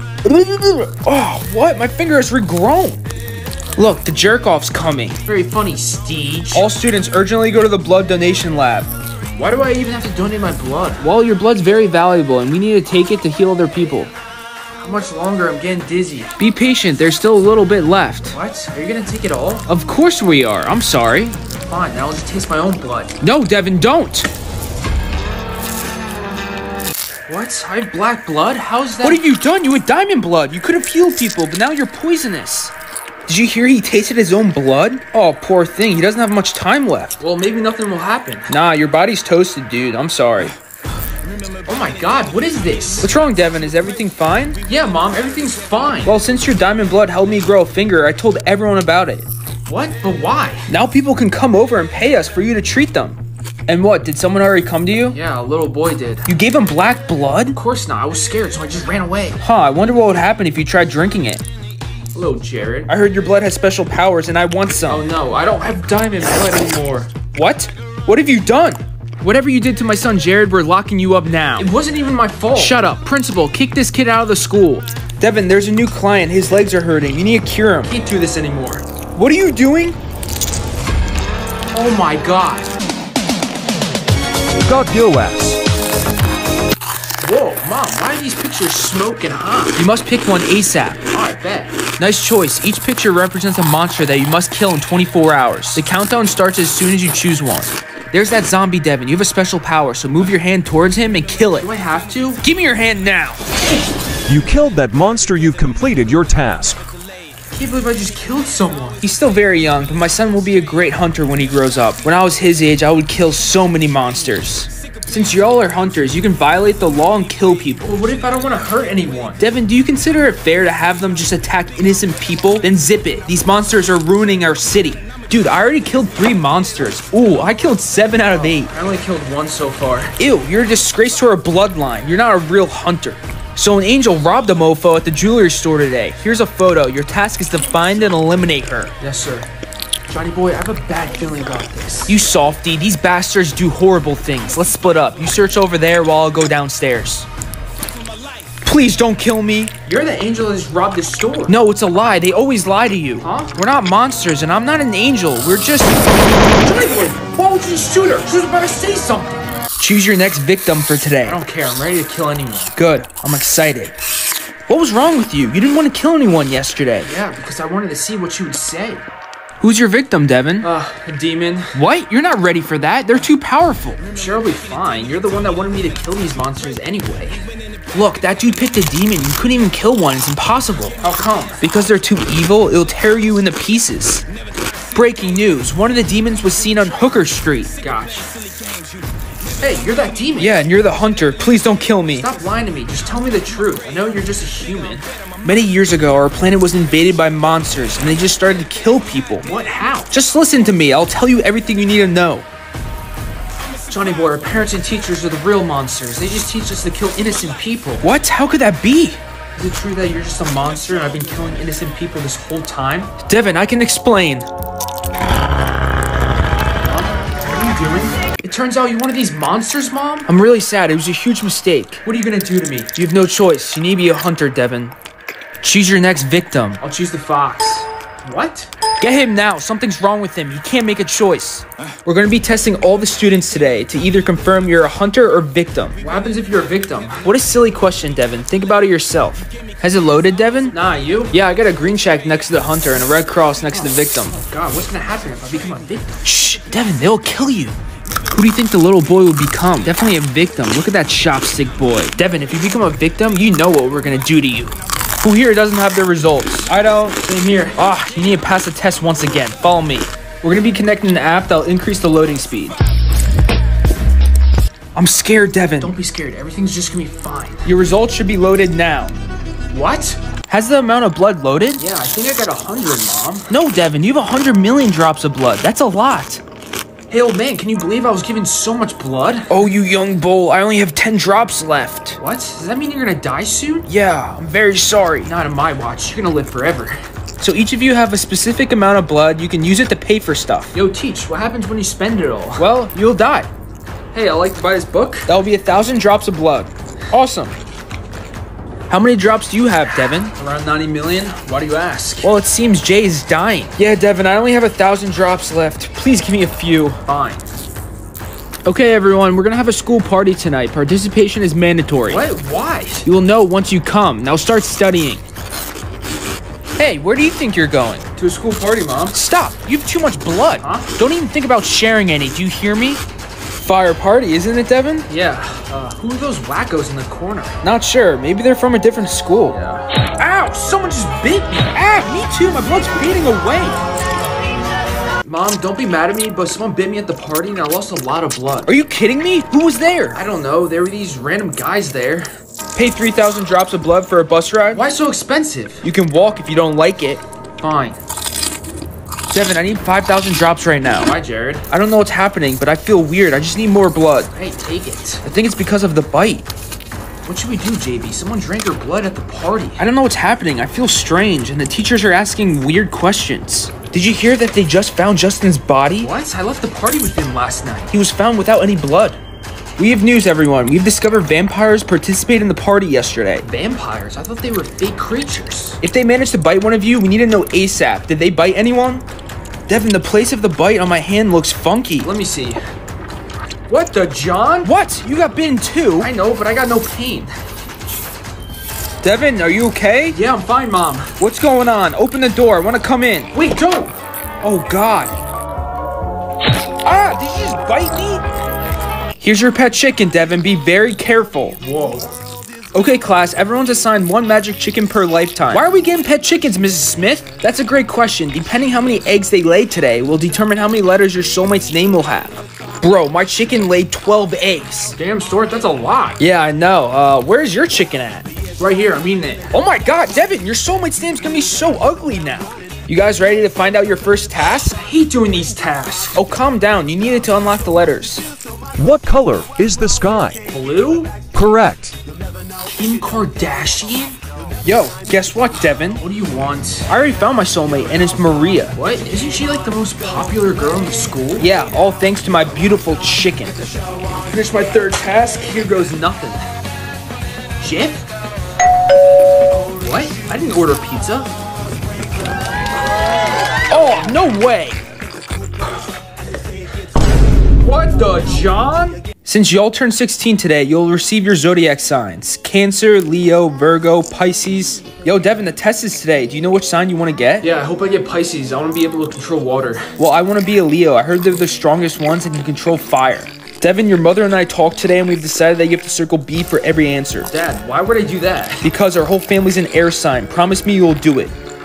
Oh, what? My finger has regrown. Look, the jerk off's coming. Very funny, Steege. All students urgently go to the blood donation lab. Why do I even have to donate my blood? Well, your blood's very valuable and we need to take it to heal other people. How much longer? I'm getting dizzy. Be patient, there's still a little bit left. What? Are you gonna take it all? Of course we are. I'm sorry. Fine, now I'll just taste my own blood. No, Devin, don't. What? I have black blood? How's that? What have you done? You had diamond blood. You could have healed people, but now you're poisonous. Did you hear he tasted his own blood? Oh, poor thing. He doesn't have much time left. Well, maybe nothing will happen. Nah, your body's toasted, dude. I'm sorry. Oh my god, what is this? What's wrong, Devin? Is everything fine? Yeah, Mom, everything's fine. Well, since your diamond blood helped me grow a finger, I told everyone about it. what? But why? Now people can come over and pay us for you to treat them. And what, did someone already come to you? Yeah, a little boy did. You gave him black blood? Of course not. I was scared, so I just ran away. Huh, I wonder what would happen if you tried drinking it. Hello, Jared. I heard your blood has special powers and I want some. Oh no, I don't have diamond blood anymore. What? What have you done? Whatever you did to my son Jared, we're locking you up now. It wasn't even my fault. Shut up. Principal, kick this kid out of the school. Devin, there's a new client. His legs are hurting. You need to cure him. Can't do this anymore. What are you doing? Oh my god. Got your ass. Whoa, Mom, why are these pictures smoking hot? You must pick one ASAP. Alright, oh, bet. Nice choice. Each picture represents a monster that you must kill in 24 hours. The countdown starts as soon as you choose one. There's that zombie Devin. You have a special power, so move your hand towards him and kill it. Do I have to? Give me your hand now. You killed that monster, you've completed your task. I can't believe I just killed someone. He's still very young, but my son will be a great hunter when he grows up. When I was his age, I would kill so many monsters. Since y'all are hunters, you can violate the law and kill people. But what if I don't want to hurt anyone? Devin, do you consider it fair to have them just attack innocent people? Then zip it. These monsters are ruining our city. Dude, I already killed three monsters. Ooh, I killed seven out of oh, eight. I only killed one so far. Ew, you're a disgrace to our bloodline. You're not a real hunter. So an angel robbed a mofo at the jewelry store today. Here's a photo. Your task is to find and eliminate her. Yes, sir. Johnny boy, I have a bad feeling about this. You softy, these bastards do horrible things. Let's split up. You search over there while I'll go downstairs. Please don't kill me. You're the angel that just robbed the store. No, it's a lie. They always lie to you. Huh? We're not monsters, and I'm not an angel. We're just. Boy, why would you shoot her? She was about to say something. Choose your next victim for today. I don't care. I'm ready to kill anyone. Good. I'm excited. What was wrong with you? You didn't want to kill anyone yesterday. Yeah, because I wanted to see what you would say. Who's your victim, Devin? Uh, a demon. What? You're not ready for that. They're too powerful. I'm sure I'll be fine. You're the one that wanted me to kill these monsters anyway. Look, that dude picked a demon. You couldn't even kill one. It's impossible. How come? Because they're too evil, it'll tear you into pieces. Breaking news one of the demons was seen on Hooker Street. Gosh. Hey, you're that demon. Yeah, and you're the hunter. Please don't kill me. Stop lying to me. Just tell me the truth. I know you're just a human. Many years ago, our planet was invaded by monsters, and they just started to kill people. What? How? Just listen to me. I'll tell you everything you need to know. Johnny boy, our parents and teachers are the real monsters. They just teach us to kill innocent people. What? How could that be? Is it true that you're just a monster and I've been killing innocent people this whole time? Devin, I can explain. What are you doing? It turns out you're one of these monsters, Mom? I'm really sad. It was a huge mistake. What are you gonna do to me? You have no choice. You need to be a hunter, Devin. Choose your next victim. I'll choose the fox. What? Get him now. Something's wrong with him. He can't make a choice. We're going to be testing all the students today to either confirm you're a hunter or victim. What happens if you're a victim? What a silly question, Devin. Think about it yourself. Has it loaded, Devin? Nah, you? Yeah, I got a green check next to the hunter and a red cross next to the victim. Oh, God, what's gonna happen if I become a victim? Shh, Devin, they'll kill you. Who do you think the little boy will become? Definitely a victim. Look at that chopstick boy. Devin, if you become a victim, you know what we're gonna do to you. Who here doesn't have their results? I don't. Same here. Ah, you need to pass the test once again. Follow me. We're gonna be connecting an app that'll increase the loading speed. I'm scared, Devin. Don't be scared. Everything's just gonna be fine. Your results should be loaded now. What? Has the amount of blood loaded? Yeah, I think I got a hundred, Mom. No, Devin, you have 100 million drops of blood. That's a lot. Hey, old man, can you believe I was given so much blood? Oh, you young bull, I only have 10 drops left. What? Does that mean you're gonna die soon? Yeah, I'm very sorry. Not on my watch. You're gonna live forever. So each of you have a specific amount of blood. You can use it to pay for stuff. Yo, Teach, what happens when you spend it all? Well, you'll die. Hey, I'd like to buy this book. That'll be a thousand drops of blood. Awesome. How many drops do you have, Devin? Around 90 million? Why do you ask? Well, it seems Jay is dying. Yeah, Devin, I only have a thousand drops left. Please give me a few. Fine. Okay, everyone, we're gonna have a school party tonight. Participation is mandatory. What? Why? You will know once you come. Now start studying. Hey, where do you think you're going? To a school party, Mom. Stop! You have too much blood. Huh? Don't even think about sharing any. Do you hear me? Fire party, isn't it, Devin? Yeah. Uh, who are those wackos in the corner? Not sure. Maybe they're from a different school. Yeah. Ow! Someone just bit me! Ah, me too! My blood's fading away! Mom, don't be mad at me, but someone bit me at the party and I lost a lot of blood. Are you kidding me? Who was there? I don't know, there were these random guys there. Pay 3,000 drops of blood for a bus ride? Why so expensive? You can walk if you don't like it. Fine. Devin, I need 5,000 drops right now. Why, Jared? I don't know what's happening, but I feel weird. I just need more blood. Hey, take it. I think it's because of the bite. What should we do, JB? Someone drank her blood at the party. I don't know what's happening. I feel strange, and the teachers are asking weird questions. Did you hear that they just found Justin's body? What? I left the party with him last night. He was found without any blood. We have news, everyone. We've discovered vampires participated in the party yesterday. Vampires? I thought they were fake creatures. If they managed to bite one of you, we need to know ASAP. Did they bite anyone? Devin, the place of the bite on my hand looks funky. Let me see. What the John? What? You got bitten too? I know, but I got no pain. Devin, are you okay? Yeah, I'm fine, Mom. What's going on? Open the door. I want to come in. Wait, don't! Oh, God. Ah, did you just bite me? Here's your pet chicken, Devin. Be very careful. Whoa. Okay, class, everyone's assigned one magic chicken per lifetime. Why are we getting pet chickens, Mrs. Smith? That's a great question. Depending how many eggs they lay today will determine how many letters your soulmate's name will have. Bro, my chicken laid 12 eggs. Damn, Stuart, that's a lot. Yeah, I know. Uh, where's your chicken at? Right here, I'm eating it. Oh my god, Devin, your soulmate's name's gonna be so ugly now. You guys ready to find out your first task? I hate doing these tasks. Oh, calm down. You needed to unlock the letters. What color is the sky? Blue? Correct. Kim Kardashian? Yo, guess what, Devin? What do you want? I already found my soulmate, and it's Maria. What? Isn't she like the most popular girl in the school? Yeah, all thanks to my beautiful chicken. Finish my third task. Here goes nothing. Jif? What? I didn't order pizza. Oh, no way! What the John? Since y'all turned 16 today, you'll receive your zodiac signs Cancer, Leo, Virgo, Pisces. Yo, Devin, the test is today. Do you know which sign you want to get? Yeah, I hope I get Pisces. I want to be able to control water. Well, I want to be a Leo. I heard they're the strongest ones and can control fire. Devin, your mother and I talked today and we've decided that you have to circle B for every answer. Dad, why would I do that? Because our whole family's an air sign. Promise me you'll do it.